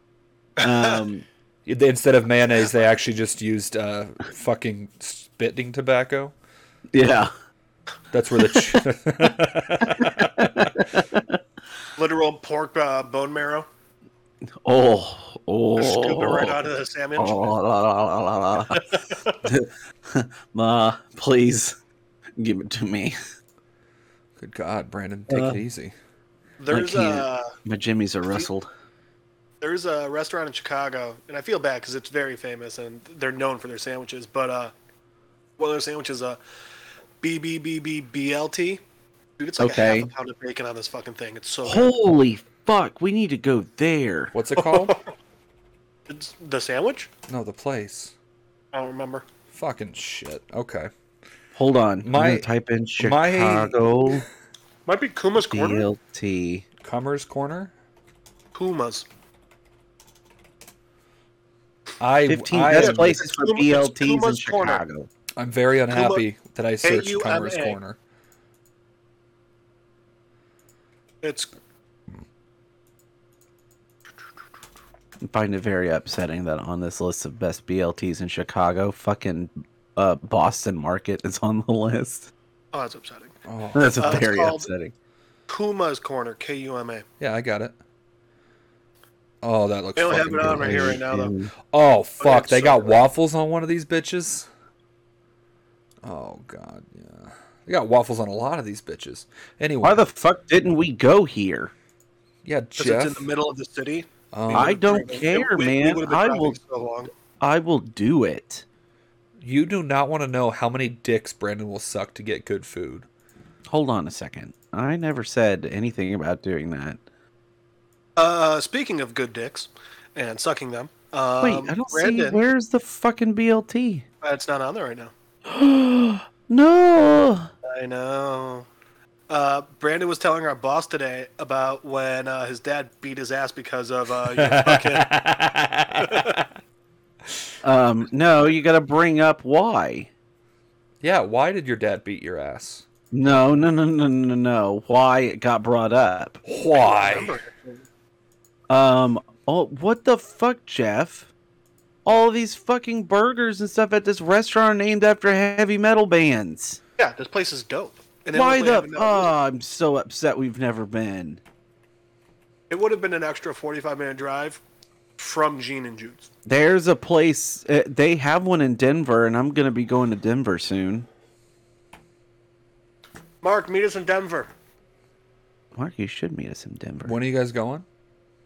Um, Instead of mayonnaise, they actually just used uh, fucking spitting tobacco. yeah. That's where the. Ch- shot. Literal pork uh, bone marrow. Oh, oh. Just scoop it right onto the sandwich. Oh, la, la, la, la, la. Ma, please give it to me. Good God, Brandon, take Uh. it easy. There's can't. a My jimmies are rustled. there's a restaurant in Chicago, and I feel bad because it's very famous and they're known for their sandwiches. But uh, one of their sandwiches, uh, BBBBBLT. Dude, it's like a Okay. half a pound of bacon on this fucking thing. It's so good. Holy fuck, we need to go there. What's it called? It's the sandwich. no, the place. I don't remember. Fucking shit. Okay. Hold on. I'm My- gonna type in my- Chicago Might be Kuma's Corner. BLT. Cummers Corner. Kuma's. I. 15 I best am- places for Too much- too BLTs in much corner. Chicago. I'm very unhappy that I searched K-U-M-A. Cummers Corner. It's I find it very upsetting that on this list of best BLTs in Chicago, fucking uh, Boston Market is on the list. oh, that's upsetting. Oh, That's Uh, it's very called- upsetting. Kuma's Corner. K U M A. yeah, I got it. Oh, that looks. They don't have fucking it on good. right here right now though. Oh fuck! it's They so got good. waffles on one of these bitches. Oh god, yeah. They got waffles on a lot of these bitches. Anyway, Why the fuck didn't we go here? yeah, Because it's Jeff. in the middle of the city. um, I don't It- care, we- we man. would've been I driving will. So long. I will do it. you do not want to know how many dicks Brandon will suck to get good food. Hold on a second. I never said anything about doing that. Uh, speaking of good dicks and sucking them, um, Wait, I don't Brandon, see. Where's the fucking BLT? uh, it's not on there right now. No. I know. Uh, Brandon was telling our boss today about when uh, his dad beat his ass because of uh, your fucking. Um. No, you gotta bring up why. Yeah, why did your dad beat your ass? No, no, no, no, no, no. Why it got brought up? Why? Um. Oh, what the fuck, Jeff? All these fucking burgers and stuff at this restaurant are named after heavy metal bands. yeah, this place is dope. And they Why don't really have the? enough- Oh, I'm so upset. We've never been. it would have been an extra 45 minute drive from Gene and Jude's. There's a place. Uh, they have one in Denver, and I'm gonna be going to Denver soon. Mark, meet us in Denver. Mark, you should meet us in Denver. When are you guys going?